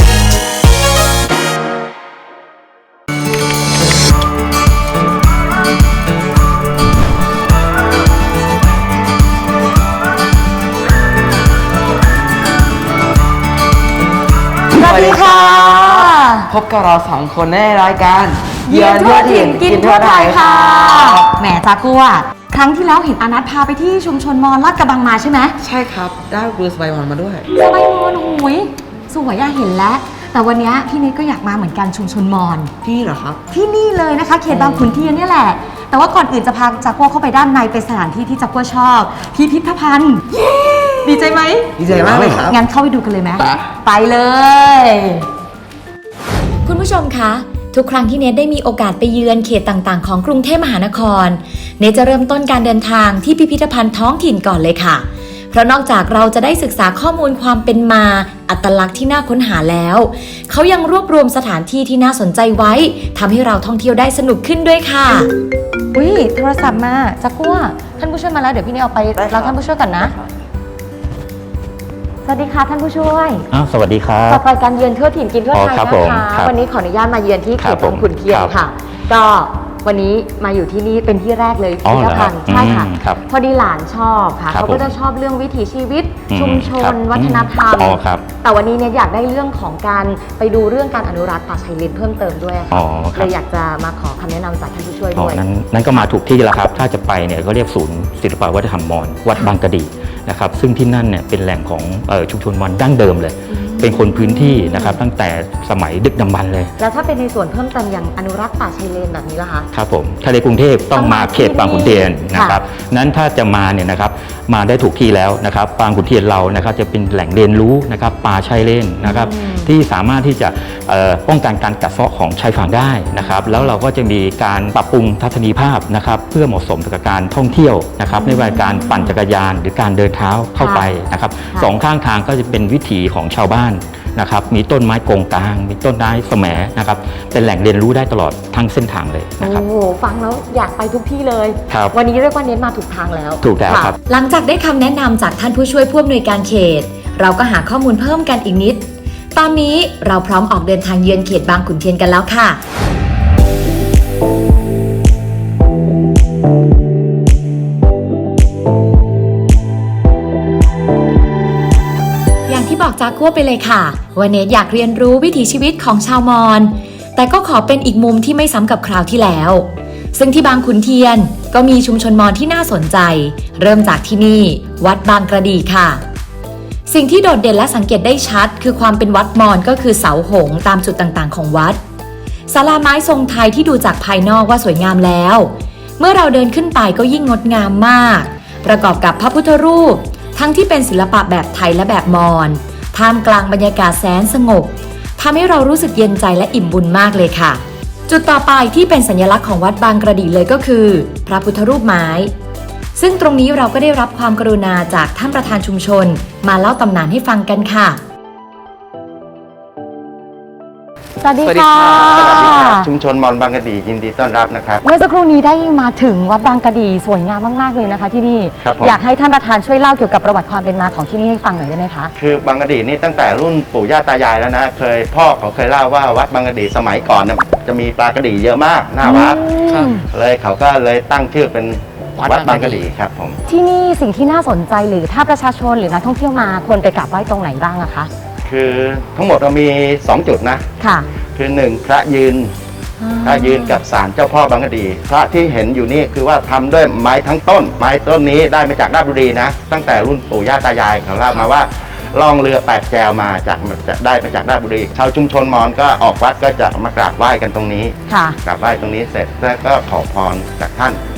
พบกับเราสองคนในรายการเยือนทั่วถิ่นกินทั่วไทยค่ะแหมจากัวครั้งที่แล้วเห็นอานัทพาไปที่ชุมชนมอญลาดกระบังมาใช่ไหมใช่ครับได้บลูสไบวันมาด้วยสบายมอญหุยสวยอะเห็นแล้ว แต่วันนี้พี่นิดก็อยากมาเหมือนกันชุมชนมอญพี่เหรอครับ ที่นี่เลยนะคะ เขตบางขุนเทียนเนี่ยแหละ แต่ว่าก่อนอื่นจะพาจากัวเข้าไปด้านในเป็นสถานที่ที่จากัวชอบ พิพิธภัณฑ์เย้ดีใจไหมดีใจมากเลยครับงั้นเข้าไปดูกันเลยไหมไปไปเลยคุณ ผู้ชมคะ ทุกครั้งที่เนทได้มีโอกาสไปเยือนเขตต่างๆ ของกรุงเทพมหานคร เนทจะเริ่มต้นการเดินทางที่พิพิธภัณฑ์ท้องถิ่นก่อนเลยค่ะ เพราะนอกจากเราจะได้ศึกษาข้อมูลความเป็นมา อัตลักษณ์ที่น่าค้นหาแล้ว เขายังรวบรวมสถานที่ที่น่าสนใจไว้ทำให้เราท่องเที่ยวได้สนุกขึ้นด้วยค่ะ อุ้ยโทรศัพท์มาจากกัวท่านผู้ช่วยมาแล้วเดี๋ยวพี่เนี่ยเอาไปได้ครับ รับท่านผู้ช่วยก่อนนะ สวัสดีค่ะท่านผู้ช่วยอ้าวสวัสดีครับต่อไปการเยือนทั่วถิ่นกินทั่วอ๋อไทยครับนะผมคะครับวันนี้ขออนุญาตมาเยือนที่เขครัตบผมบางขุนเทียนครับค่ะ ก็วันนี้มาอยู่ที่นี่เป็นที่แรกเลยอ๋พิอพิธเหรอภัณฑ์ครับใช่ค่ะ อืมครับพอดีหลานชอบค่ะครับเขาก็ผมจะชอบเรื่องวิถีชีวิต อืมชุมชครัน บวัฒนธรรม อ๋อครับ แต่วันนี้เนี่ยอยากได้เรื่องของการไปดูเรื่องการอนุรักษ์ป่าชายเลนเพิ่มเติมด้วยอ๋ค่ะอคเลรับยอยากจะมาขอคำแนะนำจากท่านผู้ช่วยอ๋อด้วย นั้นนั้นก็มาถูกที่แล้วครับ ถ้าจะไปเนี่ยก็เรียกศูนย์ศิลปวัฒนธรรมมอญวัดบางกะดี นะครับซึ่งที่นั่นเนี่ยเป็นแหล่งของเอ่อชุมชนมอญดั้งเดิมเลย เป็นคนพื้นที่นะครับตั้งแต่สมัยดึกดำบรรพ์เลย แล้วถ้าเป็นในส่วนเพิ่มเติมอย่างอนุรักษ์ป่าชายเลนแบบนี้ล่ะคะครับผมถ้าในกรุงเทพต้องมาเขตบางขุนเทียนนะครับนั้นถ้าจะมาเนี่ยนะครับ มาได้ถูกที่แล้วนะครับบางขุนเทียนเรานะครับจะเป็นแหล่งเรียนรู้นะครับป่าชายเลนนะครับอืมที่สามารถที่จะเอ่อป้องกันการกัดเซาะของชายฝั่งได้นะครับแล้วเราก็จะมีการปรับปรุงทัศนียภาพนะครับเพื่อเหมาะสมกับการท่องเที่ยวนะครับไม่ว่าการปั่นจักรยาน หรือการเดินเท้าเข้าไปนะครับสองข้างทางก็จะเป็นวิถีของชาวบ้าน นะครับมีต้นไม้โกงกลาง มีต้นไม้แสมนะครับเป็นแหล่งเรียนรู้ได้ตลอดทั้งเส้นทางเลยนะครับโอ้โหฟังแล้วอยากไปทุกที่เลยครับวันนี้เรียกว่าเน้นมาถูกทางแล้วถูกแล้วครับหลังจากได้คำแนะนำจากท่านผู้ช่วยผู้อำนวยการเขต เราก็หาข้อมูลเพิ่มกันอีกนิด ตอนนี้เราพร้อมออกเดินทางเยือนเขตบางขุนเทียนกันแล้วค่ะ อย่างที่บอกจากกัวไปเลยค่ะว่าเนทอยากเรียนรู้วิถีชีวิตของชาวมอญแต่ก็ขอเป็นอีกมุมที่ไม่ซ้ำกับคราวที่แล้ว ซึ่งที่บางขุนเทียนก็มีชุมชนมอญที่น่าสนใจ เริ่มจากที่นี่ วัดบางกระดีค่ะ สิ่งที่โดดเด่นและสังเกตได้ชัด คือความเป็นวัดมอญก็คือเสาหงตามจุดต่างๆ ของวัดศาลาไม้ทรงไทยที่ดูจากภายนอกว่าสวยงามแล้ว เมื่อเราเดินขึ้นไปก็ยิ่งงดงามมาก ประกอบกับพระพุทธรูป ทั้งที่เป็นศิลปะแบบไทยและแบบมอญ ท่ามกลางบรรยากาศแสนสงบทำให้เรารู้สึกเย็นใจและอิ่มบุญมากเลยค่ะ จุดต่อไปที่เป็นสัญลักษณ์ของวัดบางกระดีเลยก็คือ พระพุทธรูปไม้ ซึ่งตรงนี้เราก็ได้รับความกรุณาจากท่านประธานชุมชน มาเล่าตำนานให้ฟังกันค่ะ สวัสดีสวัสดีค่ะครับสวัสดีครับชุมชนมอนบางกะดียินดีต้อนรับนะครับ เมื่อสักครู่นี้ได้มาถึงวัดบางกระดีสวยงามมากๆเลยนะคะ ที่นี่ ครับผม อยากให้ท่านประธานช่วยเล่าเกี่ยวกับประวัติความเป็นมาของที่นี่ให้ฟังหน่อยได้ไหมคะ คือบางกะดีนี่ตั้งแต่รุ่นปู่ย่าตายายแล้วนะ เคยพ่อเขาเคยเล่าว่าวัดบางกะดีสมัยก่อนเนี่ยจะมีปลากระดีเยอะมากหน้าวัดอืมเลยเขาก็เลยตั้งชื่อเป็นวัดบางกะดีครับผม ที่นี่สิ่งที่น่าสนใจหรือถ้าประชาชนหรือนักท่องเที่ยวมาควรไปกราบไหว้ตรงไหนบ้างอะคะ คือทั้งหมดเรามี 2 จุดนะ ค่ะคือหนึ่งพระยืน พระยืนกับศาลเจ้าพ่อบางกะดี พระที่เห็นอยู่นี่คือว่าทำด้วยไม้ทั้งต้น ไม้ต้นนี้ได้มาจากราชบุรีนะ ตั้งแต่รุ่นปู่ย่าตายายเขาเล่ามาว่าล่องเรือแปดแจวมาจากจะได้มาจากราชบุรีชาวชุมชนมอญก็ออกวัดก็จะมากราบไหว้กันตรงนี้ ค่ะ กราบไหว้ตรงนี้เสร็จแล้วก็ขอพรจากท่าน